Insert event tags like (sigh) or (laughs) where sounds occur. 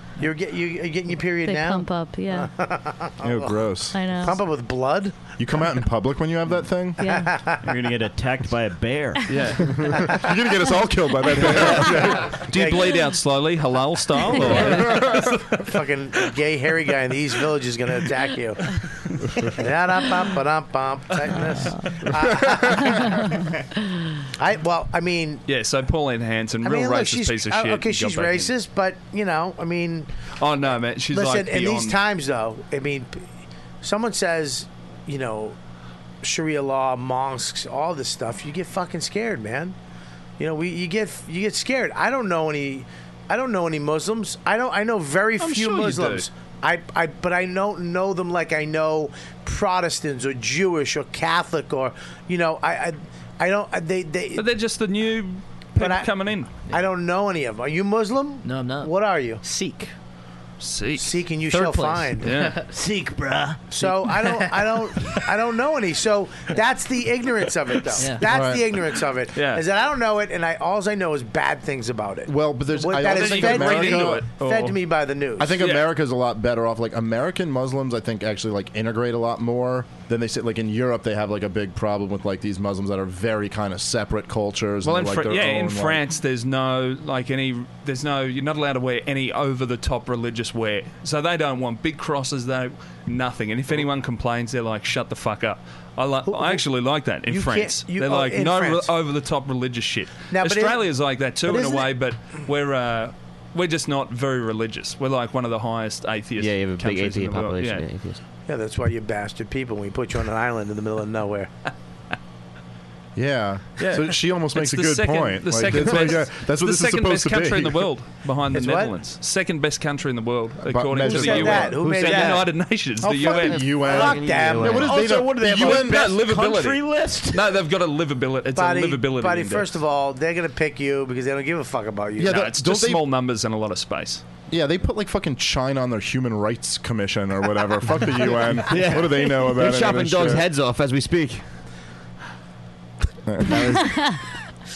You're, get, you- you're getting your period They now. Uh, pump up. Yeah. Ew, gross. I know. Pump up with blood? You come out in public when you have that thing? (laughs) Yeah. You're gonna get attacked by a bear. Yeah. You're gonna get us all killed (laughs) by that bear. Do you bleed out slowly, halal style? (laughs) Or? fucking gay hairy guy in the East Village is gonna attack you. Da-da-bum-ba-dum-bum. (laughs) Tightness. Uh, I well, I mean, yeah, so Pauline Hanson, I real mean, racist look, she's piece of uh, shit. okay, got she's back in. racist, but you know, I mean, Oh no, man, she's listen. like in beyond. these times, though, I mean, p- someone says, you know, Sharia law, mosques, all this stuff, you get fucking scared, man. You know, we you get you get scared. I don't know any, I don't know any Muslims. I don't. I know very I'm few sure you do. Muslims. I, I, but I don't know them like I know Protestants or Jewish or Catholic or, you know, I, I, I don't. I- They, they. But they're just the new people coming in. (laughs) I don't know any of them. Are you Muslim? No, I'm not. What are you? Sikh. Seek. Seek and you Third shall place. find. Yeah. Seek, bruh. So I don't, I don't, I don't know any. So that's the ignorance of it, though. Yeah. That's Right. the ignorance of it. Yeah. Is that I don't know it, and I all I know is bad things about it. Well, but there's I that also is think fed, America- to me, fed to Oh. me by the news. I think America's a lot better off. Like American Muslims, I think actually like integrate a lot more than they sit. Like in Europe, they have like a big problem with like these Muslims that are very kind of separate cultures. Well, in and, like, Fran- their yeah, own, in like- France, there's no like any, there's no, you're not allowed to wear any over the top religious wear. So they don't want big crosses, they nothing. And if anyone complains, they're like, shut the fuck up. I like, I actually like that in You can't- France. you- they're oh, like in no France. over the top religious shit. Now, but it- Australia's like that too but in a isn't way, it- but we're. Uh, we're just not very religious. We're like one of the highest atheist. Yeah, you have a big countries in atheist the world. population, yeah, Yeah, that's why you bastard people. We put you on an island in the middle of nowhere. Yeah. Yeah. So she almost It's makes a the good second- point. The Like, second that's, like, best, uh, that's what the this is second supposed best to country be. in the world, behind the It's what? Netherlands. Second best country in the world, according measured to the by UN. what? Who made said that? The United Nations, (laughs) Oh, the fuck UN. the UN. Fuck them. Yeah, what is they also, the- what do they have? the like, UN best best livability country list? No, they've got a livability. It's buddy, a livability. buddy index. first of all, they're gonna pick you because they don't give a fuck about you. Yeah, No, that- it's don't just they- small numbers and a lot of space. Yeah, they put like fucking China on their Human Rights Commission or whatever. Fuck (laughs) the UN. Yeah. What do they know about They're any of chopping this dogs' shit? heads off as we speak. (laughs) I'm